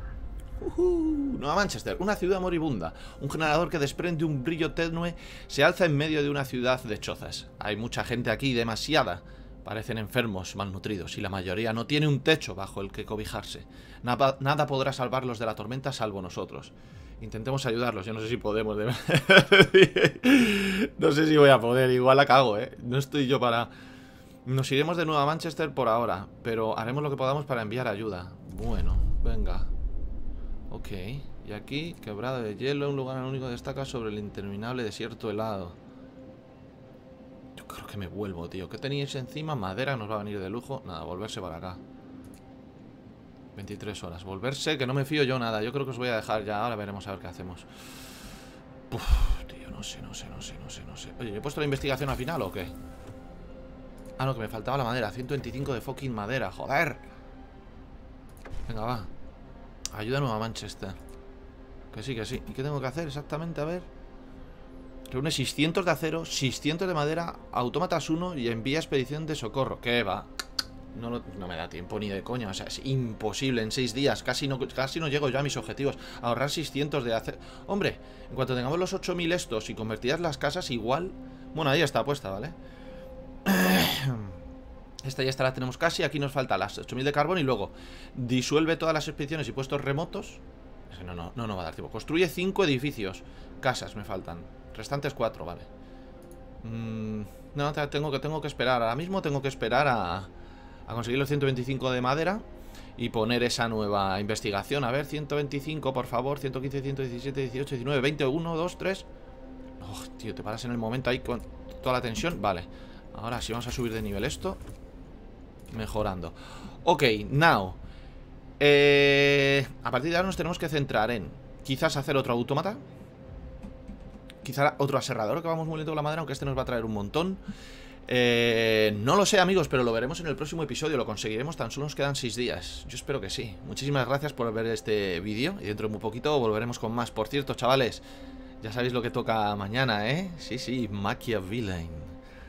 Nueva Manchester, una ciudad moribunda. Un generador que desprende un brillo tenue se alza en medio de una ciudad de chozas. Hay mucha gente aquí, demasiada. Parecen enfermos, malnutridos, y la mayoría no tiene un techo bajo el que cobijarse. Nada podrá salvarlos de la tormenta salvo nosotros. Intentemos ayudarlos, yo no sé si podemos. De... no sé si voy a poder, igual la cago, ¿eh? No estoy yo para... Nos iremos de nuevo a Manchester por ahora, pero haremos lo que podamos para enviar ayuda. Bueno, venga. Ok, y aquí, quebrada de hielo, un lugar único destaca sobre el interminable desierto helado. Yo creo que me vuelvo, tío. ¿Qué teníais encima? Madera nos va a venir de lujo. Nada, volverse para acá. 23 horas. Volverse, que no me fío yo nada. Yo creo que os voy a dejar ya. Ahora veremos a ver qué hacemos. Uf, tío, no sé, no sé, no sé, no sé, no sé. Oye, ¿he puesto la investigación al final o qué? Ah, no, que me faltaba la madera 125 de fucking madera, joder Venga, va Ayúdanos a Manchester Que sí, que sí ¿Y qué tengo que hacer exactamente? A ver Reúne 600 de acero, 600 de madera Autómatas 1 y envía expedición de socorro ¿Qué va? No, me da tiempo ni de coña O sea, es imposible en 6 días Casi no, casi no llego yo a mis objetivos Ahorrar 600 de acero Hombre, en cuanto tengamos los 8000 estos Y convertidas las casas igual Bueno, ahí está puesta, ¿vale? Esta ya está, la tenemos casi. Aquí nos falta las 8000 de carbón y luego disuelve todas las expediciones y puestos remotos. No, no, no, no va a dar tiempo. Construye 5 edificios. Casas me faltan. Restantes 4, vale. Mm, no, tengo que, tengo que esperar. Ahora mismo tengo que esperar a, a conseguir los 125 de madera y poner esa nueva investigación. A ver, 125, por favor. 115, 117, 18, 19, 20, 1, 2, 3. Oh, tío, te paras en el momento ahí con toda la tensión. Vale. Ahora sí, vamos a subir de nivel esto Mejorando Ok, now eh, A partir de ahora nos tenemos que centrar en Quizás hacer otro automata Quizás otro aserrador Que vamos muy lento con la madera Aunque este nos va a traer un montón eh, no lo sé amigos, pero lo veremos en el próximo episodio. Lo conseguiremos, tan solo nos quedan 6 días. Yo espero que sí. Muchísimas gracias por ver este vídeo Y dentro de muy poquito volveremos con más. Por cierto, chavales, ya sabéis lo que toca mañana, ¿eh? Sí, sí, Machiavelli.